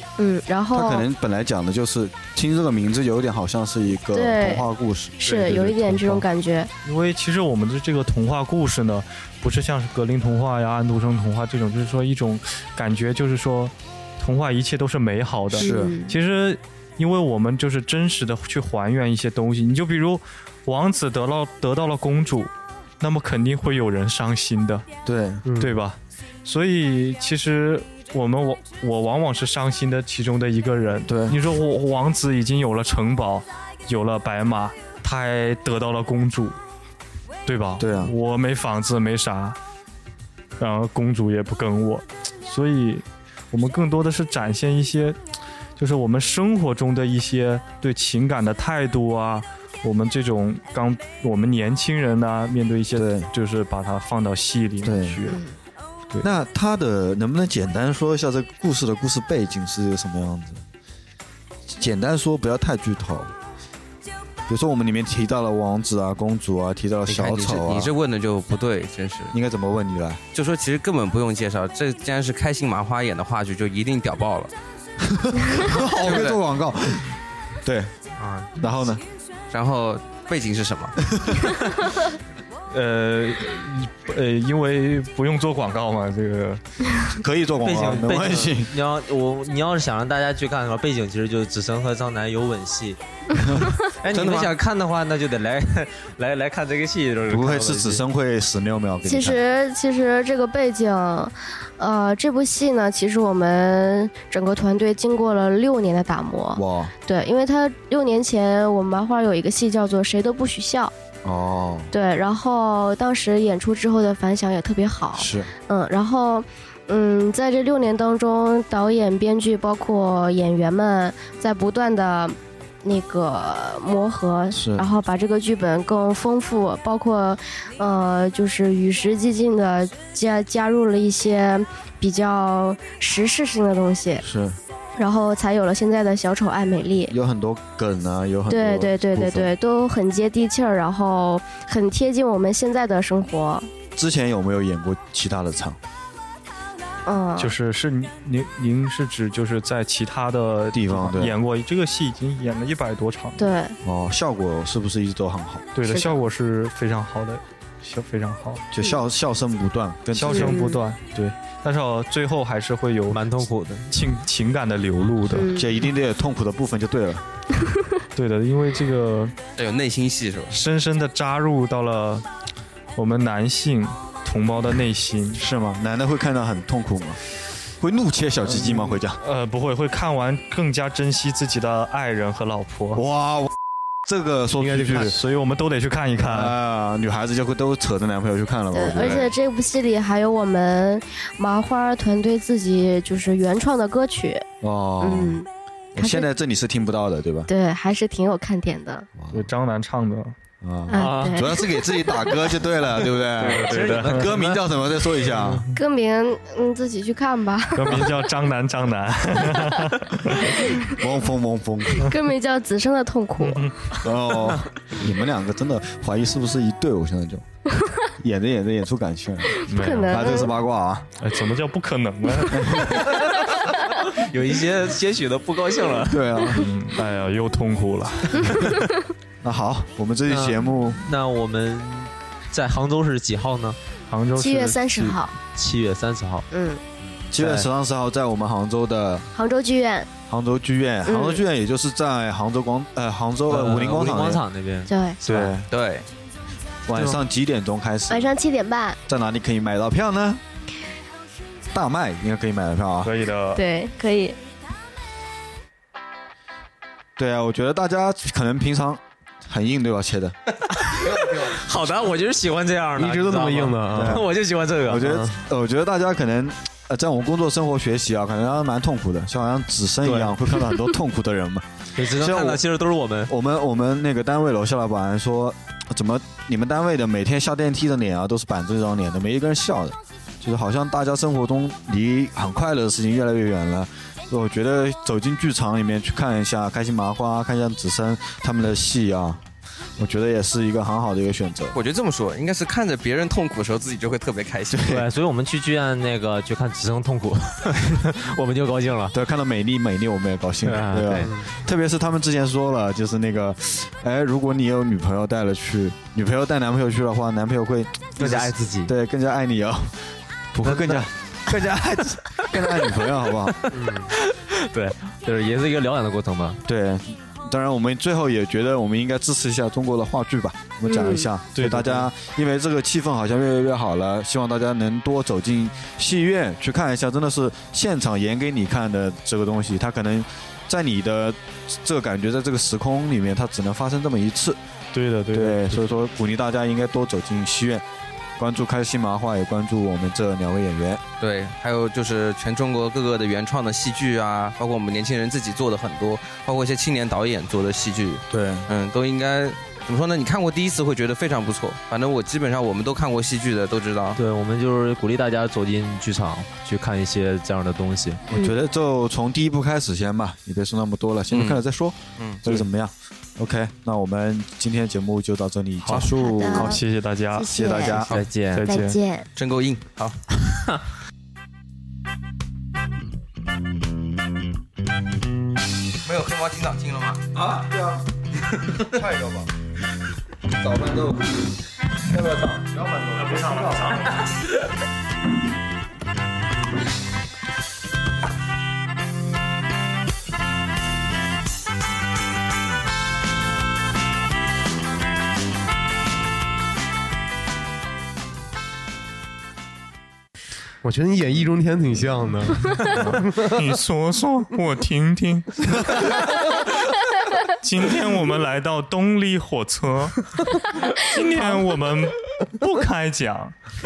嗯，然后他可能本来讲的就是听这个名字有点好像是一个对童话故事，是对有一点这种童话感觉，因为其实我们的这个童话故事呢，不是像是格林童话呀、安徒生童话这种，就是说一种感觉，就是说童话一切都是美好的。是嗯其实，因为我们就是真实的去还原一些东西，你就比如王子得到得到了公主，那么肯定会有人伤心的，对，嗯对吧？所以其实。我们我我往往是伤心的其中的一个人。对你说我王子已经有了城堡，有了白马，他还得到了公主，对吧？对啊我没房子，没啥，然后公主也不跟我，所以我们更多的是展现一些，就是我们生活中的一些对情感的态度啊，我们这种刚我们年轻人呐、面对一些对，就是把它放到戏里面对去。那他的能不能简单说一下这个故事的故事背景是一个什么样子？简单说，不要太剧透。比如说我们里面提到了王子啊、公主啊，提到了你看小你这丑啊，你这问的就不对，真是。应该怎么问你来？就说其实根本不用介绍，这既然是开心麻花演的话剧，就一定屌爆了。好会哦做广告。对，啊，然后呢？然后背景是什 么？呃呃，因为不用做广告嘛，这个可以做广背告，啊景没背关景系。，你要我你要是想让大家去看的话，背景其实就是子申和张楠有吻 戏。哎，你真的们吗想看的话，那就得来来来看这个戏，就是不会看是吻戏只生会十六秒给你其看？实，其实这个背景，呃，这部戏呢，其实我们整个团队经过了六年的打磨。哇对，因为他六年前我们麻花有一个戏叫做《谁都不许笑》，哦，对，然后当时演出之后的反响也特别好，是嗯，然后。嗯，在这六年当中，导演、编剧包括演员们在不断的那个磨合，是然后把这个剧本更丰富，包括呃，就是与时俱进的加加入了一些比较时事性的东西，是，然后才有了现在的小丑爱美丽。有很多梗啊，有嗯很多对对对对部分对，都很接地气儿，然后很贴近我们现在的生活。之前有没有演过其他的场？嗯，就是是您您您是指就是在其他的地方对演过这个戏，已经演了一百多场了。对，哦，效果是不是一直都很好？对是的，的效果是非常好的，效非常好，嗯就笑笑声不断，跟嗯笑声不断。对，但是哦最后还是会有蛮痛苦的。情情感的流露的。嗯这一定得有痛苦的部分就对了。对的，因为这个这有内心戏是吧？深深的扎入到了我们男性同胞的内心。是吗？男的会看到很痛苦吗？会怒切小鸡鸡吗？会这样？呃，不会，会看完更加珍惜自己的爱人和老婆。哇，我这个说出嗯去所以我们都得去看一看。啊，女孩子就会都扯着男朋友去看了吧？对我觉，而得。且这部戏里还有我们麻花团队自己就是原创的歌曲，哦，嗯，还是现在这里是听不到的，对吧？对，还是挺有看点的。对，张楠唱的，啊，啊，主对，要是给自己打歌就对了，对不对？哎对 的，歌名叫什么？再说一下啊。歌名嗯自己去看吧， 歌名叫张楠张楠。汪峰，汪峰。歌名叫《子生的痛苦》。哦，你们两个真的怀疑是不是一对？我现在就演着演着演出感情了，没可有，能啊，这是八卦啊！哎，怎么叫不可能 呢？有一些些许的不高兴了。对啊，嗯哎呀，又痛苦了。那好，我们这期节目 那我们在杭州是几号呢？杭州七月是三十号，七月三十号。嗯，七月十三十号在我们杭州的杭州剧院，杭州剧院，嗯杭州剧院也就是在杭州广呃杭州呃的武林广武林场广那场那边。对，对，对，晚上几点钟开始晚？上七点半，在哪里可以买到票呢？大麦应该可以买到票啊。可以的。对，可以，对啊，我觉得大家可能平常很硬对吧？切的，好的，我就是喜欢这样 的，一直都这么硬的，嗯的啊。 我就喜欢这个。嗯我觉得，呃我觉得大家可能，呃，在我们工作、生活、学习啊，可能蛮痛苦的，就好像纸生一样，会看到很多痛苦的人嘛。你只能像看到，我其实都是我们。我们我们那个单位楼下的保安说，怎么你们单位的每天下电梯的脸啊，都是板着这张脸的，没一个人笑的，就是好像大家生活中离很快乐的事情越来越远了。所以我觉得走进剧场里面去看一下开心麻花，看一下子生他们的戏啊，我觉得也是一个很好的一个选择。我觉得这么说，应该是看着别人痛苦的时候，自己就会特别开心。 对，所以我们去剧院那个去看《只剩痛苦》，我们就高兴了。对，看到美丽美丽，我们也高兴了，对对啊吧？特别是他们之前说了，就是那个，哎，如果你有女朋友带了去，女朋友带男朋友去的话，男朋友会更加爱自己。对更加爱你哦， 不会更加 更加爱更加爱女朋友，好不 好？对，就是也是一个疗养的过程吧。对，当然我们最后也觉得我们应该支持一下中国的话剧吧，我们讲一下，对给大家，因为这个气氛好像越来越好了，希望大家能多走进戏院去看一下，真的是现场演给你看的这个东西，它可能在你的这个感觉，在这个时空里面，它只能发生这么一次。对的，对的。对，所以说鼓励大家应该多走进戏院，关注开心麻花，也关注我们这两位演员。 对，还有就是全中国各个的原创的戏剧啊，包括我们年轻人自己做的很多，包括一些青年导演做的戏剧，对，嗯，都应该怎么说呢？你看过第一次会觉得非常不错，反正我基本上我们都看过戏剧的都知道。对，我们就是鼓励大家走进剧场去看一些这样的东西。我觉得就从第一部开始先吧，你别说那么多了，先去看了再说，嗯，这个怎么样？OK，那我们今天节目就到这里结束好的，好，谢谢大家，谢谢大家。再见。再再见。见。真够硬，好。 没有黑猫警长听了吗？嗯我觉得你演易中天挺像的，你说说，我听 听。今天我们来到东丽火 车，今天我们不开讲。